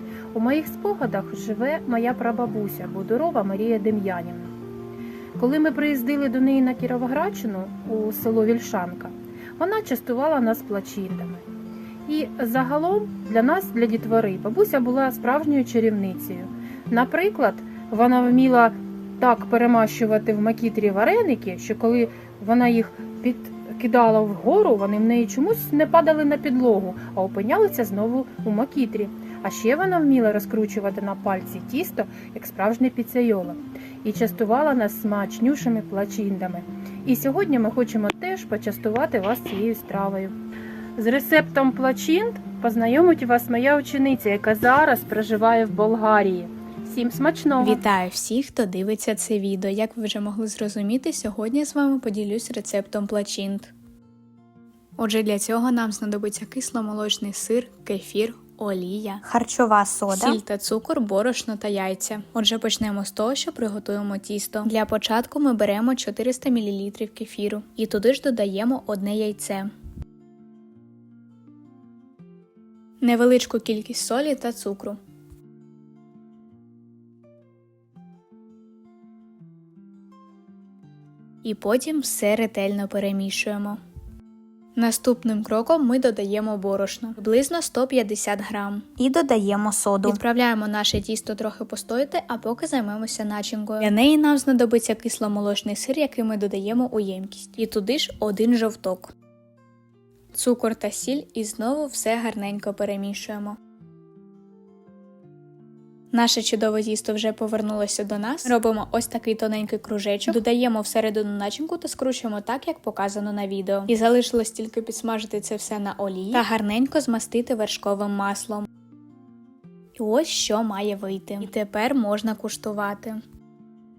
У моїх спогадах живе моя прабабуся Будурова Марія Дем'янівна. Коли ми приїздили до неї на Кіровоградщину у село Вільшанка, вона частувала нас плачіндами. І загалом для нас, для дітвори, бабуся була справжньою чарівницею. Наприклад, вона вміла так перемащувати в макітрі вареники, що коли вона їх підкидала вгору, вони в неї чомусь не падали на підлогу, а опинялися знову у макітрі. А ще вона вміла розкручувати на пальці тісто, як справжня піцейола, і частувала нас смачнюшими плачиндами. І сьогодні ми хочемо теж почастувати вас цією стравою. З рецептом плачинд познайомить вас моя учениця, яка зараз проживає в Болгарії. Всім смачного! Вітаю всіх, хто дивиться це відео. Як ви вже могли зрозуміти, сьогодні я з вами поділюсь рецептом плачинт. Отже, для цього нам знадобиться кисломолочний сир, кефір, олія, харчова сода, сіль та цукор, борошно та яйця. Отже, почнемо з того, що приготуємо тісто. Для початку ми беремо 400 мл кефіру і туди ж додаємо одне яйце. Невеличку кількість солі та цукру. І потім все ретельно перемішуємо. Наступним кроком ми додаємо борошно приблизно 150 грам. і додаємо соду. Відправляємо наше тісто трохи постояти, а поки займемося начинкою. Для неї нам знадобиться кисломолочний сир, який ми додаємо у ємкість. І туди ж один жовток. Цукор та сіль і знову все гарненько перемішуємо. Наше чудове тісто вже повернулося до нас. Робимо ось такий тоненький кружечок, додаємо всередину начинку та скручуємо так, як показано на відео. І залишилось тільки підсмажити це все на олії та гарненько змастити вершковим маслом. І ось що має вийти. І тепер можна куштувати.